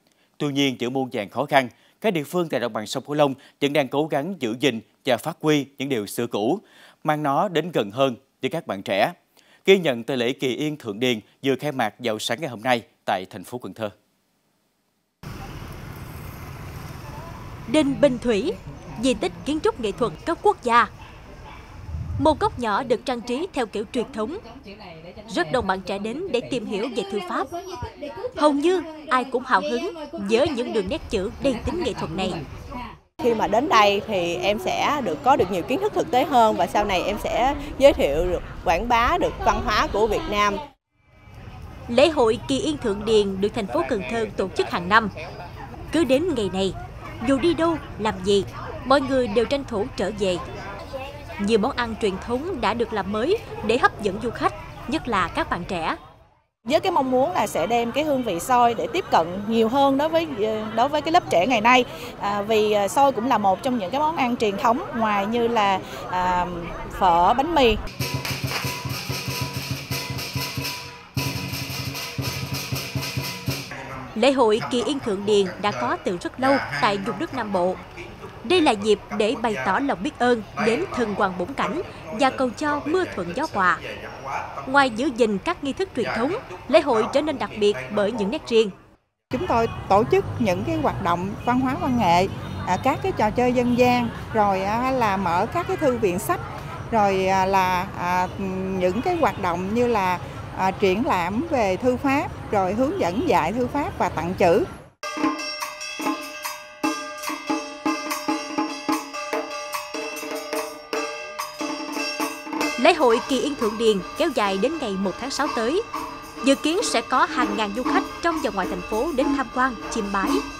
Tuy nhiên, giữa muôn vàng khó khăn, các địa phương tại đồng bằng sông Cửu Long vẫn đang cố gắng giữ gìn và phát huy những điều xưa cũ, mang nó đến gần hơn với các bạn trẻ. Ghi nhận tại lễ kỳ yên Thượng Điền vừa khai mạc vào sáng ngày hôm nay tại thành phố Cần Thơ. Đình Bình Thủy, di tích kiến trúc nghệ thuật cấp quốc gia. Một góc nhỏ được trang trí theo kiểu truyền thống. Rất đông bạn trẻ đến để tìm hiểu về thư pháp. Hầu như ai cũng hào hứng với những đường nét chữ đầy tính nghệ thuật này. Khi mà đến đây thì em sẽ được có được nhiều kiến thức thực tế hơn và sau này em sẽ giới thiệu được quảng bá được văn hóa của Việt Nam. Lễ hội Kỳ Yên Thượng Điền được thành phố Cần Thơ tổ chức hàng năm. Cứ đến ngày này, dù đi đâu, làm gì, mọi người đều tranh thủ trở về. Nhiều món ăn truyền thống đã được làm mới để hấp dẫn du khách, nhất là các bạn trẻ. Với cái mong muốn là sẽ đem cái hương vị xôi để tiếp cận nhiều hơn đối với đối với cái lớp trẻ ngày nay. À, vì xôi cũng là một trong những cái món ăn truyền thống ngoài như là à, phở, bánh mì. Lễ hội Kỳ Yên Thượng Điền đã có từ rất lâu tại vùng đất Nam Bộ. Đây là dịp để bày tỏ lòng biết ơn đến thần hoàng bổn cảnh và cầu cho mưa thuận gió hòa. Ngoài giữ gìn các nghi thức truyền thống, lễ hội trở nên đặc biệt bởi những nét riêng. Chúng tôi tổ chức những cái hoạt động văn hóa văn nghệ, à, các cái trò chơi dân gian, rồi à, là mở các cái thư viện sách, rồi à, là những cái hoạt động như là triển lãm về thư pháp, rồi hướng dẫn dạy thư pháp và tặng chữ. Lễ hội Kỳ Yên Thượng Điền kéo dài đến ngày 1 tháng 6 tới. Dự kiến sẽ có hàng ngàn du khách trong và ngoài thành phố đến tham quan, chiêm bái.